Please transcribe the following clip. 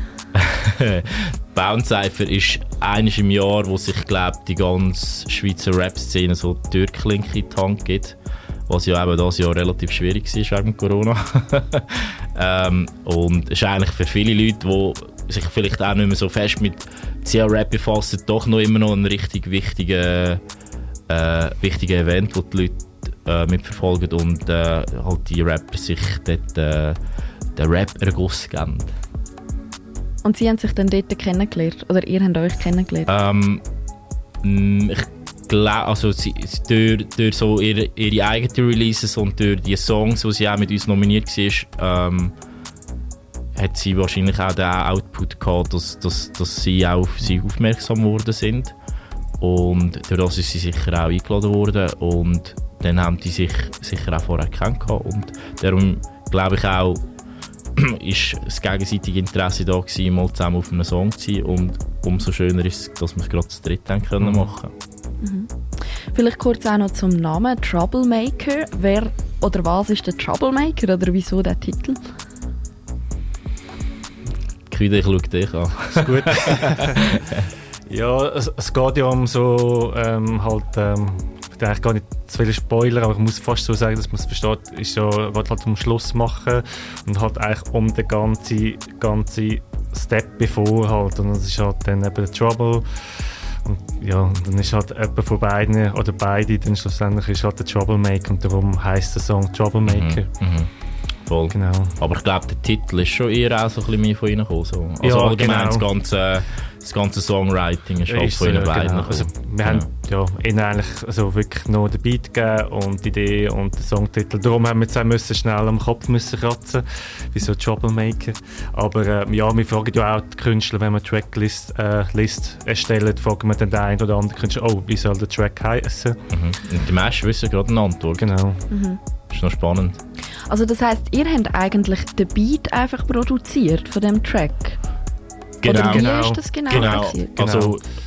Bounce Cypher ist eines im Jahr, wo sich glaub, die ganze Schweizer Rap-Szene so die Türklinke in die Hand gibt. Was ja eben dieses Jahr relativ schwierig war wegen Corona. ähm, und es ist eigentlich für viele Leute, die sich vielleicht auch nicht mehr so fest mit CR-Rap befassen, doch noch immer noch ein richtig wichtiger, äh, wichtiger Event, wo die Leute äh, mitverfolgen und äh, halt die Rapper sich dort äh, den Rap-Erguss geben. Und sie haben sich dann dort kennengelernt? Oder ihr habt euch kennengelernt? Ähm, mh, ich also sie, durch, durch so ihre, ihre eigenen Releases und durch die Songs, die sie auch mit uns nominiert war, ähm, hat sie wahrscheinlich auch den Output gehabt, dass, dass, dass sie auch auf sie aufmerksam geworden sind. Und durch das ist sie sicher auch eingeladen worden und dann haben die sich sicher auch vorher kennengelernt. Und darum glaube ich auch, ist das gegenseitige Interesse da gewesen, mal zusammen auf einem Song zu sein und umso schöner ist es, dass wir es gerade zu dritt können machen. Vielleicht kurz auch noch zum Namen Troublemaker. Wer oder was ist der Troublemaker oder wieso der Titel? Küde, ich schaue dich an. Ist gut. ja, es, es geht ja um so ähm, halt, ähm, ich will eigentlich gar nicht zu viele Spoiler, aber ich muss fast so sagen, dass man es versteht, ist ja, will halt um Schluss machen und halt eigentlich um den ganzen, ganzen Step bevor halt und das ist halt dann eben der Trouble Und ja, dann ist halt jemand von beiden oder beide dann schlussendlich ist halt der Troublemaker und darum heisst der Song Troublemaker. Mhm. Voll. Genau. Aber ich glaube, der Titel ist schon eher auch so ein bisschen mehr von ihnen gekommen. So. Also Ja, allgemein genau. das, ganze, das ganze Songwriting ist halt Ist, von ihnen beiden genau. Also, wir haben ja, ihnen eigentlich also wirklich noch den Beat gegeben und die Idee und den Songtitel. Darum haben wir jetzt auch müssen schnell am Kopf müssen kratzen, wie so Troublemaker. Aber äh, ja, wir fragen ja auch die Künstler, wenn wir Tracklist äh, List erstellen, fragen wir dann den einen oder anderen Künstler, oh, wie soll der Track heißen? Mhm. Und die meisten wissen gerade eine Antwort. Genau. Das ist noch spannend. Also das heisst, ihr habt eigentlich den Beat einfach produziert von dem Track? Oder wie Genau. ist das genau, Genau. passiert? Genau. Also,